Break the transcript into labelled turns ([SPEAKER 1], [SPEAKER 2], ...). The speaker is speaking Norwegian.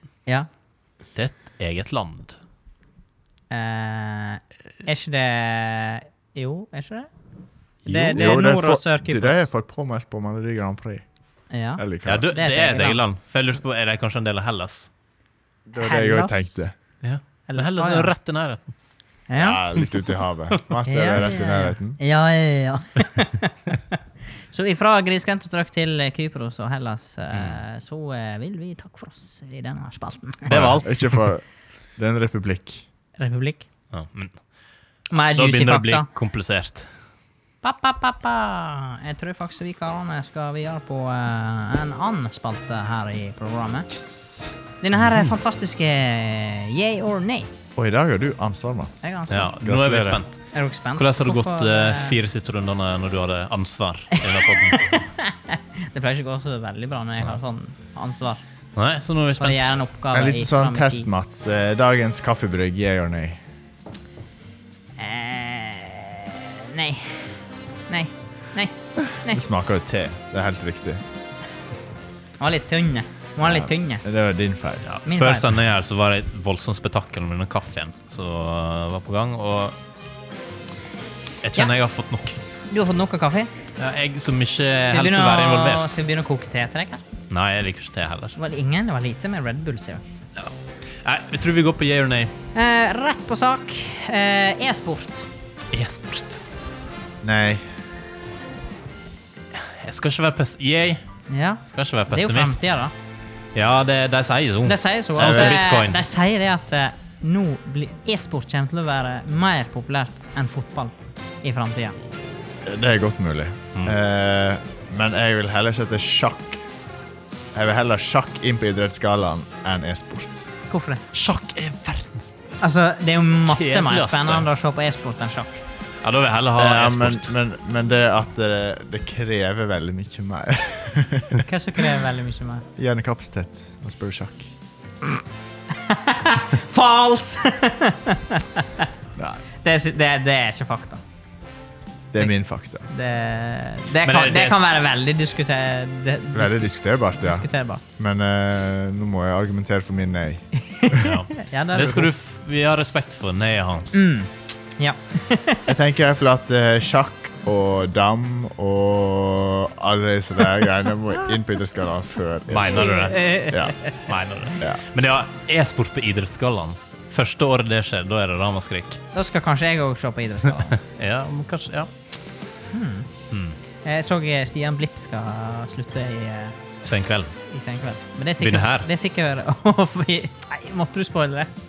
[SPEAKER 1] Ja.
[SPEAKER 2] det er et eget land.
[SPEAKER 1] Eh, er ikke det Jo, er ikke det? Det,
[SPEAKER 2] Jo.
[SPEAKER 1] det er
[SPEAKER 3] Jo,
[SPEAKER 1] Nord- og
[SPEAKER 3] for-
[SPEAKER 1] Sør-Kypros.
[SPEAKER 3] Det er for påmeldt på Melodi Grand Prix.
[SPEAKER 1] Ja.
[SPEAKER 3] Eller hva?
[SPEAKER 2] Ja, du,
[SPEAKER 1] Det
[SPEAKER 2] det
[SPEAKER 1] er et eget
[SPEAKER 2] er et
[SPEAKER 1] land.
[SPEAKER 2] eget land. For jeg lurer på, Er det kanskje en del av Hellas?
[SPEAKER 3] det var det jeg
[SPEAKER 1] Hellas.
[SPEAKER 3] òg tenkte.
[SPEAKER 2] Ja.
[SPEAKER 1] Eller-
[SPEAKER 2] Men Hellas
[SPEAKER 1] ah,
[SPEAKER 2] er
[SPEAKER 1] ja.
[SPEAKER 2] jo sånn rett i nærheten.
[SPEAKER 1] Ja.
[SPEAKER 3] Ja, litt ute i havet. Mats er
[SPEAKER 1] Ja,
[SPEAKER 3] rett i
[SPEAKER 1] ja,
[SPEAKER 3] nærheten.
[SPEAKER 1] Ja, ja, ja. så ifra grisgrendte strøk til Kypros og Hellas,
[SPEAKER 3] Mm.
[SPEAKER 1] eh, så eh, vil vi takke for oss i denne spalten.
[SPEAKER 2] Det var alt.
[SPEAKER 3] Ikke for Det er en republikk.
[SPEAKER 1] Republikk.
[SPEAKER 2] Ja, men
[SPEAKER 1] Mer
[SPEAKER 2] da
[SPEAKER 1] juicy
[SPEAKER 2] begynner det å bli
[SPEAKER 1] fakta.
[SPEAKER 2] komplisert.
[SPEAKER 1] Pappa, pappa! Jeg tror faktisk vi karene skal videre på eh, en annen spalte her i programmet. Denne her
[SPEAKER 2] Mm.
[SPEAKER 1] er fantastiske eh, yay or nay.
[SPEAKER 3] Og i dag har du ansvar, Mats.
[SPEAKER 1] Jeg har
[SPEAKER 2] Ja,
[SPEAKER 1] ansvar.
[SPEAKER 2] nå er vi
[SPEAKER 3] Gratulerer.
[SPEAKER 2] spent.
[SPEAKER 1] Er dere spent?
[SPEAKER 2] Hvordan har det gått
[SPEAKER 1] Hvorfor,
[SPEAKER 2] eh,
[SPEAKER 1] eh,
[SPEAKER 2] fire siste rundene når du hadde ansvar? i denne podden?
[SPEAKER 1] Det pleier ikke å gå så veldig bra når jeg har sånn ansvar.
[SPEAKER 2] Nei, så nå er vi
[SPEAKER 1] For å gjøre
[SPEAKER 2] spent.
[SPEAKER 1] en oppgave
[SPEAKER 3] En
[SPEAKER 1] i
[SPEAKER 3] liten sånn
[SPEAKER 1] fram i
[SPEAKER 3] test,
[SPEAKER 1] tid.
[SPEAKER 3] Mats. Eh, Dagens kaffebrygg, yeah or nay?
[SPEAKER 1] Eh, nei. Nei. Nei. Nei.
[SPEAKER 3] Det smaker jo te. Det er helt riktig.
[SPEAKER 1] Den var litt tynn. Den var litt tynn.
[SPEAKER 3] Ja, det var din feil.
[SPEAKER 2] Ja,
[SPEAKER 1] Min
[SPEAKER 2] før
[SPEAKER 1] feil.
[SPEAKER 2] sending her så var det et voldsomt spetakkel med den kaffen som eh, var på gang, og
[SPEAKER 1] Ja.
[SPEAKER 2] jeg kjenner jeg har fått nok.
[SPEAKER 1] Du har fått nok av kaffe.
[SPEAKER 2] Ja, jeg som ikke
[SPEAKER 1] Skal vi
[SPEAKER 2] helst vil
[SPEAKER 1] begynne,
[SPEAKER 2] være
[SPEAKER 1] å-
[SPEAKER 2] involvert.
[SPEAKER 1] skal vi begynne å koke te til deg? eller?
[SPEAKER 2] Nei, jeg liker ikke te heller.
[SPEAKER 1] Det var ingen, det var lite med Red Bull, sier jeg.
[SPEAKER 2] Ja. Nei, vi tror vi går på yeah or nay.
[SPEAKER 1] Eh, rett på sak. Eh, E-sport.
[SPEAKER 2] E-sport.
[SPEAKER 3] Nei.
[SPEAKER 2] Jeg skal ikke være pes... Yay.
[SPEAKER 1] Ja.
[SPEAKER 2] Skal ikke være
[SPEAKER 1] Det er jo
[SPEAKER 2] pessimist.
[SPEAKER 1] fremtida, da.
[SPEAKER 2] Ja, det, de sier jo.
[SPEAKER 1] De sier så.
[SPEAKER 2] Sånn som
[SPEAKER 1] at, eh,
[SPEAKER 2] bitcoin.
[SPEAKER 1] De sier det at eh, nå blir e-sport kommer til å være mer populært enn fotball i framtida.
[SPEAKER 3] Det er godt mulig.
[SPEAKER 2] Mm.
[SPEAKER 3] Eh, men jeg vil heller sette sjakk Jeg vil heller sjakk inn på idrettsgallaen enn e-sport.
[SPEAKER 1] Hvorfor det?
[SPEAKER 2] Sjakk er verdens
[SPEAKER 1] Altså, det er jo masse mer
[SPEAKER 2] Kjedeligste.
[SPEAKER 1] spennende å se på e-sport enn sjakk.
[SPEAKER 2] Ja, da vil jeg heller ha
[SPEAKER 3] Eh, men,
[SPEAKER 2] Ah, e-sport.
[SPEAKER 3] men, men det at det, det krever veldig mye mer
[SPEAKER 1] Hva som krever veldig mye mer?
[SPEAKER 3] hjernekapasitet å spille sjakk.
[SPEAKER 1] Fals!
[SPEAKER 3] Nei,
[SPEAKER 1] Det, er- det, det er ikke fakta.
[SPEAKER 3] det er min fakta.
[SPEAKER 1] Det, det,
[SPEAKER 2] Men
[SPEAKER 1] kan,
[SPEAKER 2] det-
[SPEAKER 1] det
[SPEAKER 2] det-
[SPEAKER 1] kan være veldig diskuter, det,
[SPEAKER 3] Veldig
[SPEAKER 1] dis,
[SPEAKER 3] diskuterbart, ja.
[SPEAKER 1] diskuterbart.
[SPEAKER 3] Men eh, nå må jeg argumentere for min nei.
[SPEAKER 2] ja.
[SPEAKER 1] Ja, det er
[SPEAKER 2] Det
[SPEAKER 1] du
[SPEAKER 2] skal du
[SPEAKER 1] god.
[SPEAKER 2] f Vi har respekt for nei hans.
[SPEAKER 1] Ja.
[SPEAKER 3] Jeg tenker i hvert fall at eh, sjakk og dam og alle disse der greiene må inn på idrettsgallaen før.
[SPEAKER 2] Mener du det?
[SPEAKER 1] Eh,
[SPEAKER 3] Ja.
[SPEAKER 2] Mener du det?
[SPEAKER 3] Ja.
[SPEAKER 2] Men ja, e-sport på idrettsgallaen. Første året det skjer, da er det ramaskrik.
[SPEAKER 1] Da skal kanskje jeg òg se på idrettsgallaen.
[SPEAKER 2] Ja, men kanskje Ja.
[SPEAKER 1] Jeg så eh, Stian Blipp skal slutte i eh,
[SPEAKER 2] Sen kveld.
[SPEAKER 1] i senkveld. Men det er
[SPEAKER 2] Begynne
[SPEAKER 1] sikkert,
[SPEAKER 2] her.
[SPEAKER 1] Det er sikkert Å, fy- Nei, måtte du spoile det?